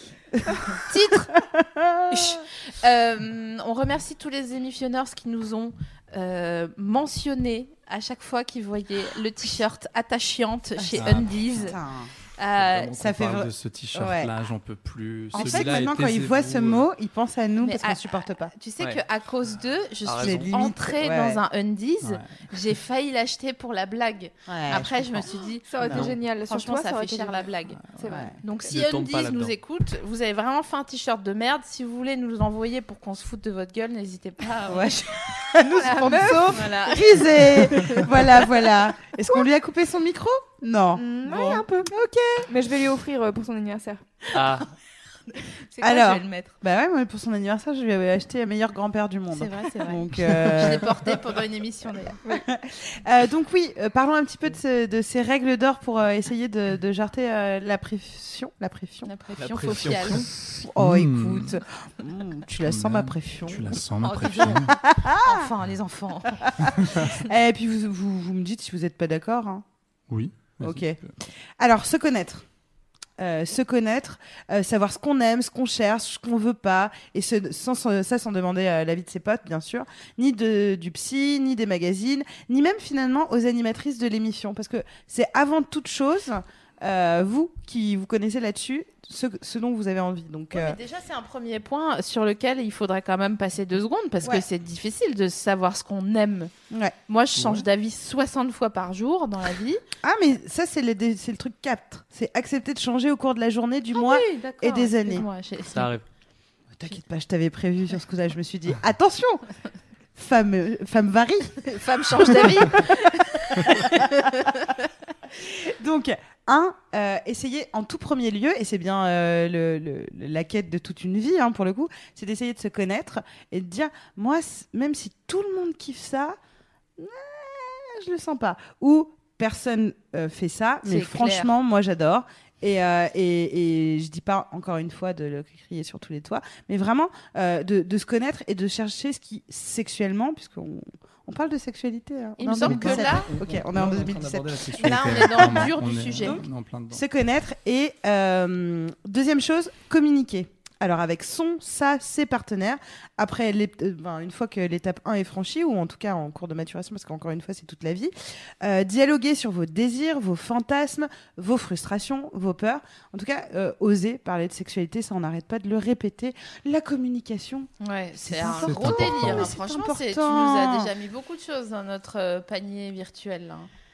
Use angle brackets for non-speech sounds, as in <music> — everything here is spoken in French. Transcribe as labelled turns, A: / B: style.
A: <laughs> titre. Chut. Euh, on remercie tous les émissionneurs qui nous ont euh, mentionné à chaque fois qu'ils voyaient le t-shirt attachante chez
B: Ah,
A: Undies.
C: Putain.
A: Euh,
B: Vraiment
C: ça
B: qu'on
C: fait
B: parle
C: vra-
B: de ce t-shirt-là, j'en peux plus.
C: En fait,
B: Celui-là
C: maintenant,
B: est
C: quand ils voient ce
B: taisez-vous.
C: mot, ils pensent à nous
A: Mais
C: parce
A: à-
C: qu'on supporte pas.
A: tu sais
D: Ouais.
A: que à cause d'eux, je
D: Ah,
A: suis
D: raison.
C: limite,
A: entrée
C: ouais.
A: dans un Undies.
B: Ouais.
A: J'ai failli l'acheter pour la blague. Après, je, me suis dit,
E: Ça aurait été
C: Non.
E: génial. Sur
A: franchement,
E: toi,
A: ça
E: aurait
A: fait
E: été
A: cher la
E: génial.
A: blague.
E: C'est vrai.
A: Donc si
D: Ne tombe pas
A: Undies nous
D: là-dedans.
A: écoute, vous avez vraiment fait un t-shirt de merde. Si vous voulez nous envoyer pour qu'on se foute de votre gueule, n'hésitez pas.
C: Ouais.
A: <laughs>
C: Nous, sponsor,
A: Voilà. <laughs>
C: Risée <laughs> Voilà, voilà. Est-ce qu'on lui a coupé son micro Non.
E: Mm,
C: Bon.
E: Ouais, un peu. Ok. Mais je vais lui offrir euh, pour son anniversaire.
D: Ah,
A: C'est quoi,
C: Alors.
A: je vais le mettre.
C: Bah ouais, moi, pour son anniversaire, je lui avais acheté le meilleur grand-père du
A: C'est
C: monde.
A: vrai, c'est vrai.
C: Donc,
A: <laughs> Je
C: euh,
A: l'ai porté pendant une émission d'ailleurs.
C: <laughs> euh, donc oui, euh, parlons un petit peu de, ce- de ces règles d'or pour euh, essayer de, de jarter euh, la pression. La pression.
A: La
D: la
A: pression Hmm.
D: pression. Hmm.
A: faciale.
C: Oh,
B: Mmh.
C: écoute, Mmh, tu la sens
B: Mmh.
C: ma pression.
B: Tu la sens, ma
A: Oh,
B: pression.
A: <laughs>
C: <laughs>
A: Enfin, les enfants.
C: Et Eh, puis vous, vous, vous me dites si vous n'êtes pas d'accord. hein.
B: Oui. vas-y,
C: Ok.
B: tu peux.
C: Alors, se connaître. Euh, se connaître, euh, savoir ce qu'on aime, ce qu'on cherche, ce qu'on veut pas, et ce- sans, sans- ça sans demander euh, l'avis de ses potes, bien sûr, ni de, du psy, ni des magazines, ni même finalement aux animatrices de l'émission, parce que c'est avant toute chose, euh, vous qui vous connaissez là-dessus, ce, ce dont vous avez envie. Donc, euh,
A: Mais déjà, c'est un premier point sur lequel il faudrait quand même passer deux secondes parce
C: Ouais.
A: que c'est difficile de savoir ce qu'on aime.
C: ouais.
A: Moi, je change d'avis 60 fois par jour dans la vie.
C: <laughs> Ah, mais ça, c'est le, dé- c'est le truc 4, c'est accepter de changer au cours de la journée, du mois.
A: Ah Oui, d'accord,
C: et des années.
A: excuse-moi, j'ai-
D: <laughs> ça arrive.
C: T'inquiète pas, je t'avais prévu sur ce coup-là, je me suis dit, attention, femme, euh, femme varie.
A: Femme change d'avis.
C: <laughs> Donc, un, euh, essayer en tout premier lieu, et c'est bien euh, le- le- le- la quête de toute une vie, hein, pour le coup, c'est d'essayer de se connaître et de dire, moi, c- même si tout le monde kiffe ça, euh, je le sens pas. Ou personne euh, fait ça,
A: C'est
C: mais
A: clair.
C: franchement, moi, j'adore. Et, euh, et, et je dis pas encore une fois de le crier sur tous les toits, mais vraiment euh, de, de se connaître et de chercher ce qui sexuellement, puisqu'on on parle de sexualité. hein.
A: Il
C: On
A: me
C: est en
A: semble que
C: 2017.
A: là,
C: Ok, on est
B: Là,
C: en
B: train
C: 2017.
B: d'aborder la sexualité.
A: Là, on est dans le
B: Vraiment,
A: dur
B: on
A: du
B: est-
A: sujet.
B: on est en plein dedans.
C: se connaître et euh, deuxième chose, communiquer. Alors avec son, ça, ses partenaires, après l'ép- euh, ben, une fois que l'étape 1 est franchie, ou en tout cas en cours de maturation, parce qu'encore une fois c'est toute la vie, euh, dialoguer sur vos désirs, vos fantasmes, vos frustrations, vos peurs. En tout cas, euh, oser parler de sexualité, ça on n'arrête pas de le répéter. La communication,
A: ouais,
C: C'est
A: c'est un
C: important.
A: gros délire.
C: Mais
A: hein.
C: c'est
A: Franchement,
C: important.
A: c'est- tu nous as déjà mis beaucoup de choses dans notre euh, panier virtuel. là.